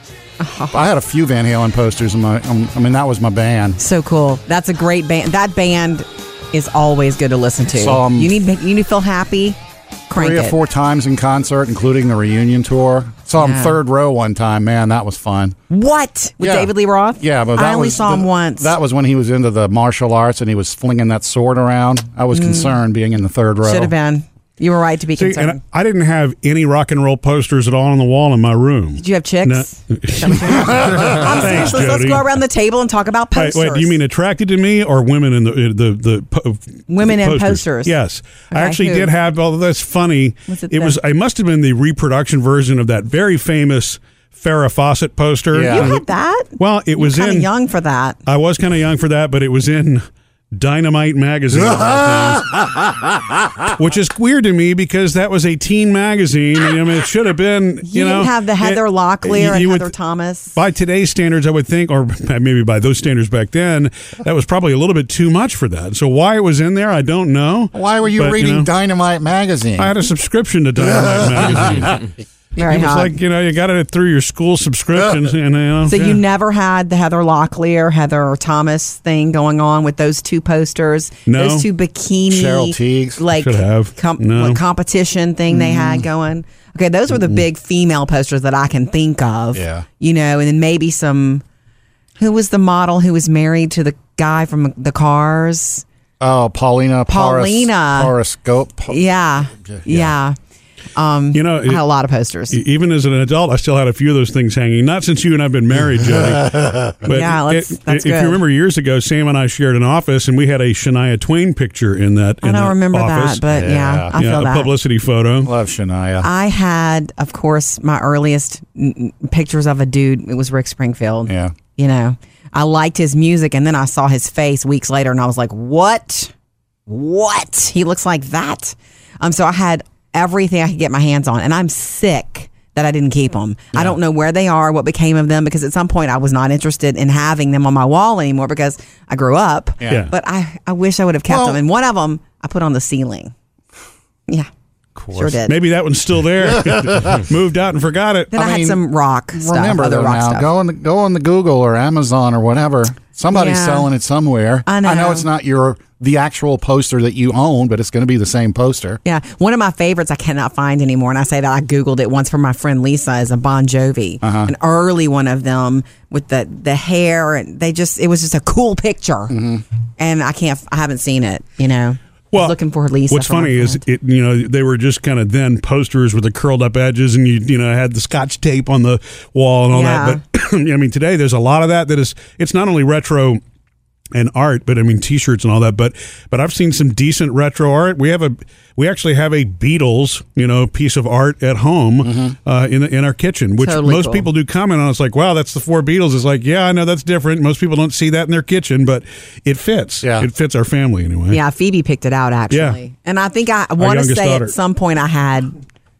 Oh. I had a few Van Halen posters in my. Um, I mean, that was my band. So cool. That's a great band. That band is always good to listen to. So, um, you need you need to feel happy. Crank Three or it. four times in concert, including the reunion tour. Saw him Yeah. third row one time. Man, that was fun. What with Yeah. David Lee Roth? Yeah, but that I only was saw him the- once. That was when he was into the martial arts and he was flinging that sword around. I was concerned being in the third row. should have Mm. been. You were right to be See, concerned. and I didn't have any rock and roll posters at all on the wall in my room. Did you have chicks? I'm serious. Thanks, Let's, let's Jody. go around the table and talk about Wait, posters. wait, you mean attracted to me or women in the the the, po- Women the in posters. Yes, I Okay, actually who? did have. Although that's funny, Was it it the- was. I must have been the reproduction version of that very famous Farrah Fawcett poster. Yeah. you uh, had that? Well, it was Kind of in. young for that. I was kind of young for that, but it was in Dynamite magazine, of all things. which is weird to me because that was a teen magazine. I mean, it should have been. You, You, know, didn't have the Heather it- Locklear you- and you would- Heather Thomas. by today's standards, I would think, or maybe by those standards back then, that was probably a little bit too much for that. So why it was in there, I don't know. Why were you But, reading know, Dynamite magazine? I had a subscription to Dynamite magazine. Very It was hot. like you know you got it through your school subscriptions, and you know. so yeah. you never had the Heather Locklear, Heather Thomas thing going on with those two posters, No. those two bikini, Cheryl Teagues. like Should have. com- No. like competition thing they had going. Okay, those were the big female posters that I can think of. Yeah. you know, and then maybe some. Who was the model who was married to the guy from the Cars? oh, Paulina. Paris- Paulina. Horoscope. Pa- Yeah, yeah. Um, You know, I had a lot of posters. E- Even as an adult, I still had a few of those things hanging. Not since you and I've been married, Jody. But Yeah, let's- that's if good. you remember years ago, Sam and I shared an office, and we had a Shania Twain picture in that. I in don't that remember office. that, but yeah, Yeah. I yeah, feel a that. publicity photo. Love Shania. I had, of course, my earliest n- n- pictures of a dude. It was Rick Springfield. yeah. You know, I liked his music, and then I saw his face weeks later, and I was like, "What? What? He looks like that?" Um, so I had everything I could get my hands on, and I'm sick that I didn't keep them. I don't know where they are, what became of them, because at some point I was not interested in having them on my wall anymore because I grew up. Yeah. But I, I wish I would have kept them, and one of them I put on the ceiling. Yeah, sure did. Maybe that one's still there. Moved out and forgot it. Then I, I had mean, some rock stuff, Remember other though rock now, stuff. go on the, go on the Google or Amazon or whatever. Somebody's Yeah. selling it somewhere. I know. it's not your the actual poster that you own, but it's going to be the same poster. Yeah, one of my favorites I cannot find anymore, and I say that I googled it once for my friend Lisa is a Bon Jovi, Uh-huh. an early one of them with the the hair, and they just it was just a cool picture, Mm-hmm. and I can't I haven't seen it, you know. I was looking for Lisa. What's for my funny is friend. it you know they were just kind of then posters with the curled up edges and you you know had the scotch tape on the wall and all Yeah. that. But I mean today there's a lot of that that is it's not only retro and art, but I mean t-shirts and all that. But but I've seen some decent retro art. We have a we actually have a Beatles you know piece of art at home uh, in the, in our kitchen, which Mm-hmm. Totally most cool. people do comment on. It's like wow, that's the four Beatles. It's like yeah, I know that's different. Most people don't see that in their kitchen, but it fits. Yeah. it fits our family anyway. yeah, Phoebe picked it out actually, and I think I want to youngest say daughter. at some point I had